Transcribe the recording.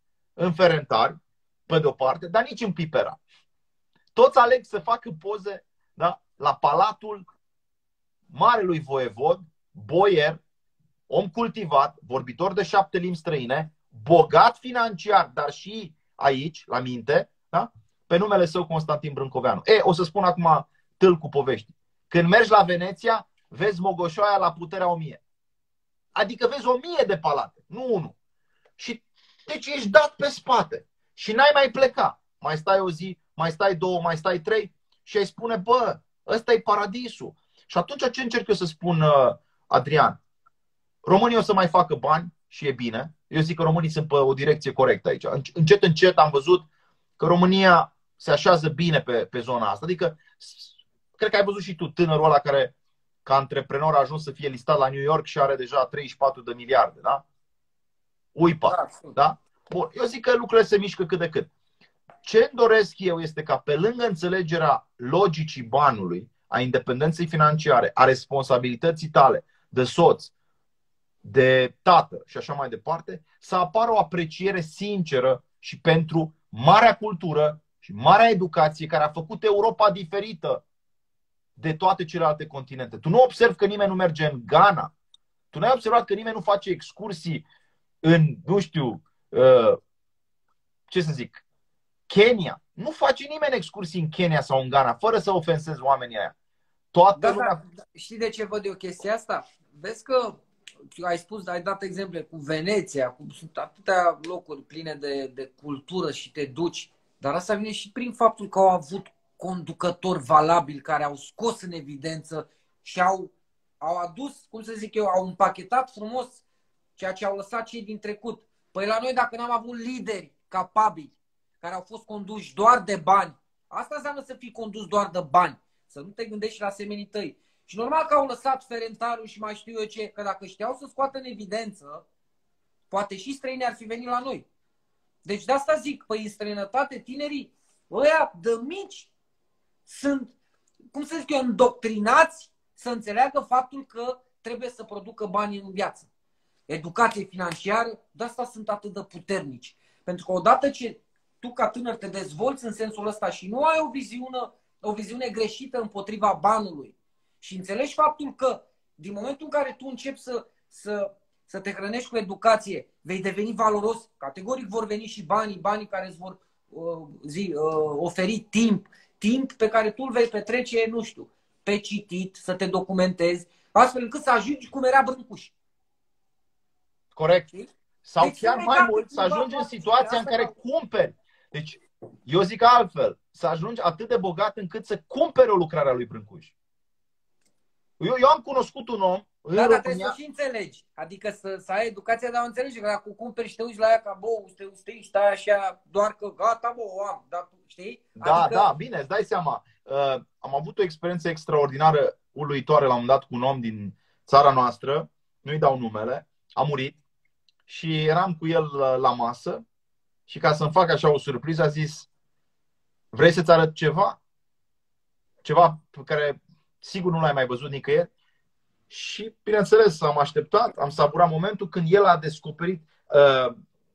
în Ferentari, pe de-o parte, dar nici în Pipera. Toți aleg să facă poze da, la palatul marelui voievod, boier, om cultivat, vorbitor de șapte limbi străine, bogat financiar, dar și aici, la minte, da? pe numele său Constantin Brâncoveanu. E, o să spun acum tâl cu povești. Când mergi la Veneția, vezi Mogoșoaia la puterea o mie. Adică vezi o mie de palate, nu unul. Și deci ești dat pe spate și n-ai mai pleca. Mai stai o zi, mai stai două, mai stai trei și ai spune, bă, ăsta e paradisul. Și atunci ce încerc eu să spun, uh, Adrian? Românii o să mai facă bani și e bine. Eu zic că românii sunt pe o direcție corectă aici. Încet, încet am văzut că România se așează bine pe, pe zona asta. Adică, cred că ai văzut și tu tânărul ăla care, ca antreprenor, a ajuns să fie listat la New York și are deja 34 de miliarde, da? Uipa, da? da? Bun, eu zic că lucrurile se mișcă cât de cât. Ce doresc eu este ca pe lângă înțelegerea logicii banului, a independenței financiare, a responsabilității tale de soț, de tată și așa mai departe, să apară o apreciere sinceră și pentru marea cultură și marea educație care a făcut Europa diferită de toate celelalte continente. Tu nu observi că nimeni nu merge în Ghana. Tu nu ai observat că nimeni nu face excursii în, nu știu, uh, ce să zic, Kenya. Nu face nimeni excursii în Kenya sau în Ghana fără să ofensezi oamenii aia. Toată da, lumea... da, știi de ce văd eu chestia asta? Vezi că ai spus, ai dat exemple cu Veneția, cu, sunt atâtea locuri pline de, de cultură și te duci, dar asta vine și prin faptul că au avut conducători valabili care au scos în evidență și au, au adus, cum să zic eu, au împachetat frumos ceea ce au lăsat cei din trecut. Păi la noi dacă n-am avut lideri capabili, care au fost conduși doar de bani, asta înseamnă să fii condus doar de bani, să nu te gândești la semenii tăi. Și normal că au lăsat Ferentarul și mai știu eu ce, că dacă știau să scoată în evidență, poate și străinii ar fi venit la noi. Deci de asta zic, păi în străinătate tinerii, ăia de mici, sunt, cum să zic eu, îndoctrinați să înțeleagă faptul că trebuie să producă bani în viață. Educație financiară, de asta sunt atât de puternici. Pentru că odată ce tu ca tânăr te dezvolți în sensul ăsta și nu ai o viziune, o viziune greșită împotriva banului, și înțelegi faptul că din momentul în care tu începi să, să, să te hrănești cu educație, vei deveni valoros, categoric vor veni și banii, banii care îți vor uh, zi, uh, oferi timp, timp pe care tu îl vei petrece, nu știu, pe citit, să te documentezi, astfel încât să ajungi cum era Brâncuș. Corect. Sau deci chiar mai mult, să ajungi în situația în care cumperi. Deci, eu zic altfel, să ajungi atât de bogat încât să cumperi o lucrare a lui Brâncuș. Eu, eu am cunoscut un om da, dar România... trebuie să și înțelegi. Adică să, să ai educația, dar o înțelegi. Că dacă cumperi și te uiți la ea ca, bă, te stai, stai așa, doar că gata, bă, o am. Dar, știi? Da, adică... da, bine, îți dai seama. Uh, am avut o experiență extraordinară, uluitoare la un dat cu un om din țara noastră, nu-i dau numele, a murit și eram cu el la, la masă și ca să-mi fac așa o surpriză a zis vrei să-ți arăt ceva? Ceva pe care sigur nu l-ai mai văzut nicăieri. Și, bineînțeles, am așteptat, am savurat momentul când el a descoperit uh,